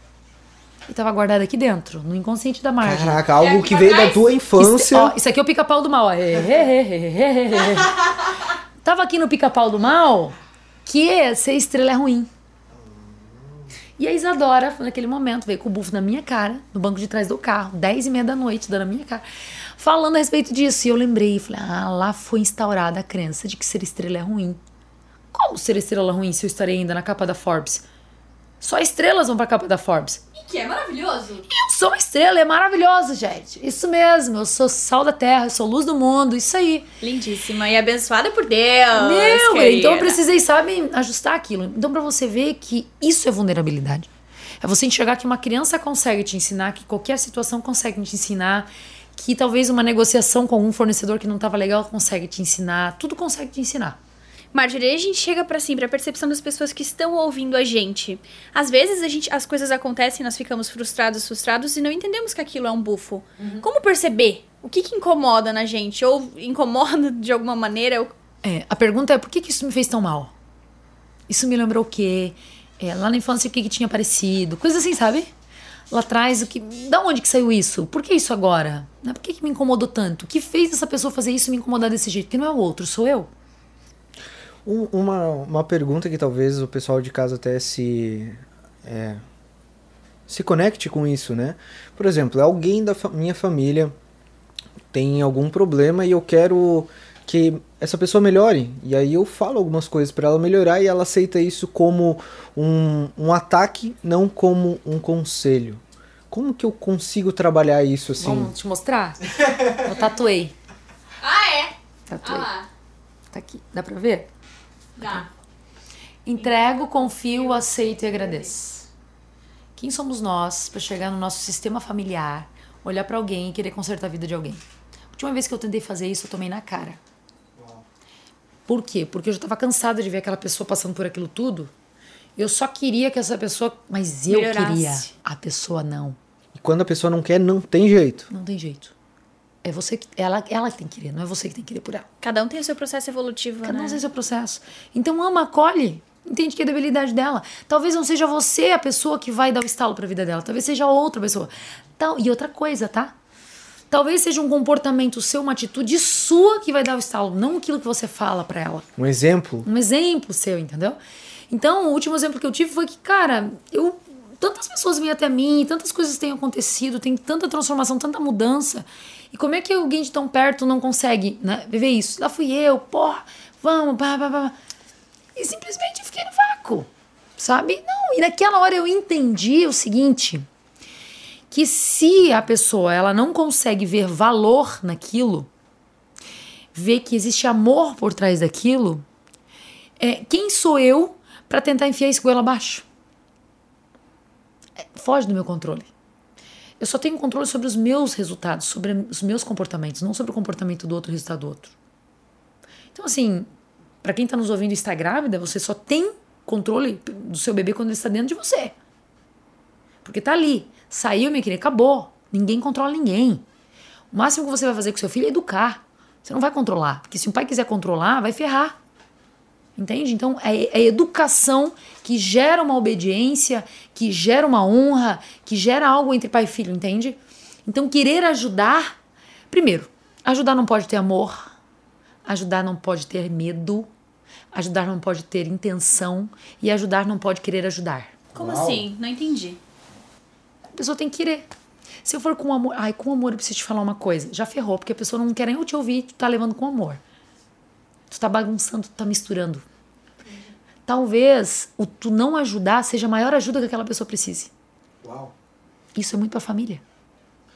E tava guardada aqui dentro, no inconsciente da Marge. Caraca, algo aqui que veio da tua Isso, infância. ó, isso aqui é o pica-pau do mal. ó. Tava aqui no pica-pau do mal que ser estrela é ruim. E a Isadora, naquele momento, veio com o bufo na minha cara, no banco de trás do carro, 10 e meia da noite, dando a minha cara, falando a respeito disso. E eu lembrei, falei, ah, lá foi instaurada a crença de que ser estrela é ruim. Como ser estrela ruim se eu estarei ainda na capa da Forbes? Só estrelas vão pra capa da Forbes. Que é maravilhoso. Eu sou uma estrela, é maravilhoso, gente. Isso mesmo, eu sou sal da terra, eu sou luz do mundo, isso aí. Lindíssima e abençoada por Deus. Meu, querida. então eu precisei, sabe, ajustar aquilo. Então, pra você ver que isso é vulnerabilidade. É você enxergar que uma criança consegue te ensinar, que qualquer situação consegue te ensinar, que talvez uma negociação com algum fornecedor que não estava legal consegue te ensinar. Tudo consegue te ensinar. Marjorie, a gente chega pra assim, pra percepção das pessoas que estão ouvindo a gente. Às vezes a gente, as coisas acontecem, nós ficamos frustrados, frustrados e não entendemos que aquilo é um bufo. Como perceber? O que que incomoda na gente? Ou incomoda de alguma maneira? Ou- É, a pergunta é por que, que isso me fez tão mal? Isso me lembrou o quê? É, lá na infância o que, que tinha aparecido? Coisa assim, sabe? Lá atrás, o que. Da onde que saiu isso? Por que isso agora? Né? Por que, que me incomodou tanto? O que fez essa pessoa fazer isso e me incomodar desse jeito? Porque não é o outro, sou eu. Um- uma, uma pergunta que talvez o pessoal de casa até se. é, se conecte com isso, né? Por exemplo, alguém da fa- minha família tem algum problema e eu quero que essa pessoa melhore. E aí eu falo algumas coisas para ela melhorar e ela aceita isso como um, um ataque, não como um conselho. Como que eu consigo trabalhar isso assim? Vamos te mostrar? eu tatuei. Ah, é? Tatuei. lá. Tá aqui. Dá pra ver? Dá. Entrego, confio, aceito e agradeço. Quem somos nós para chegar no nosso sistema familiar, olhar para alguém e querer consertar a vida de alguém? A última vez que eu tentei fazer isso, eu tomei na cara. Por quê? Porque eu já estava cansada de ver aquela pessoa passando por aquilo tudo. Eu só queria que essa pessoa. Mas eu Melhorasse. queria. A pessoa não. E quando a pessoa não quer, não tem jeito. Não tem jeito. É você que. Ela, ela que tem que querer, não é você que tem que querer por ela. Cada um tem o seu processo evolutivo, Cada né? um tem seu processo. Então ama, acolhe. Entende que é a debilidade dela. Talvez não seja você a pessoa que vai dar o estalo pra vida dela. Talvez seja outra pessoa. Tal, e outra coisa, tá? Talvez seja um comportamento seu, uma atitude sua que vai dar o estalo, não aquilo que você fala pra ela. Um exemplo, Um exemplo seu, entendeu? Então, o último exemplo que eu tive foi que, cara, eu tantas pessoas vêm até mim, tantas coisas têm acontecido, tem tanta transformação, tanta mudança. E como é que alguém de tão perto não consegue, né, viver isso? Lá fui eu, porra, vamos, pá, pá, pá. E simplesmente fiquei no vácuo, sabe? Não, e naquela hora eu entendi o seguinte, que se a pessoa ela não consegue ver valor naquilo, ver que existe amor por trás daquilo, é, quem sou eu para tentar enfiar isso goela abaixo? É, foge do meu controle. Eu só tenho controle sobre os meus resultados, sobre os meus comportamentos, não sobre o comportamento do outro, o resultado do outro. Então, assim, para quem tá nos ouvindo e está grávida, você só tem controle do seu bebê quando ele está dentro de você. Porque tá ali. Saiu, minha querida, acabou. Ninguém controla ninguém. O máximo que você vai fazer com seu filho é educar. Você não vai controlar. Porque se um pai quiser controlar, vai ferrar. Entende? Então, é é a educação que gera uma obediência, que gera uma honra, que gera algo entre pai e filho, entende? Então, querer ajudar. Primeiro, ajudar não pode ter amor, ajudar não pode ter medo, ajudar não pode ter intenção e ajudar não pode querer ajudar. Como Uau. assim? Não entendi. A pessoa tem que querer. Se eu for com amor, ai, com amor eu preciso te falar uma coisa. Já ferrou, porque a pessoa não quer nem te ouvir, tu tá levando com amor. Tu tá bagunçando, tu tá misturando. Talvez o tu não ajudar seja a maior ajuda que aquela pessoa precise. Isso é muito pra família.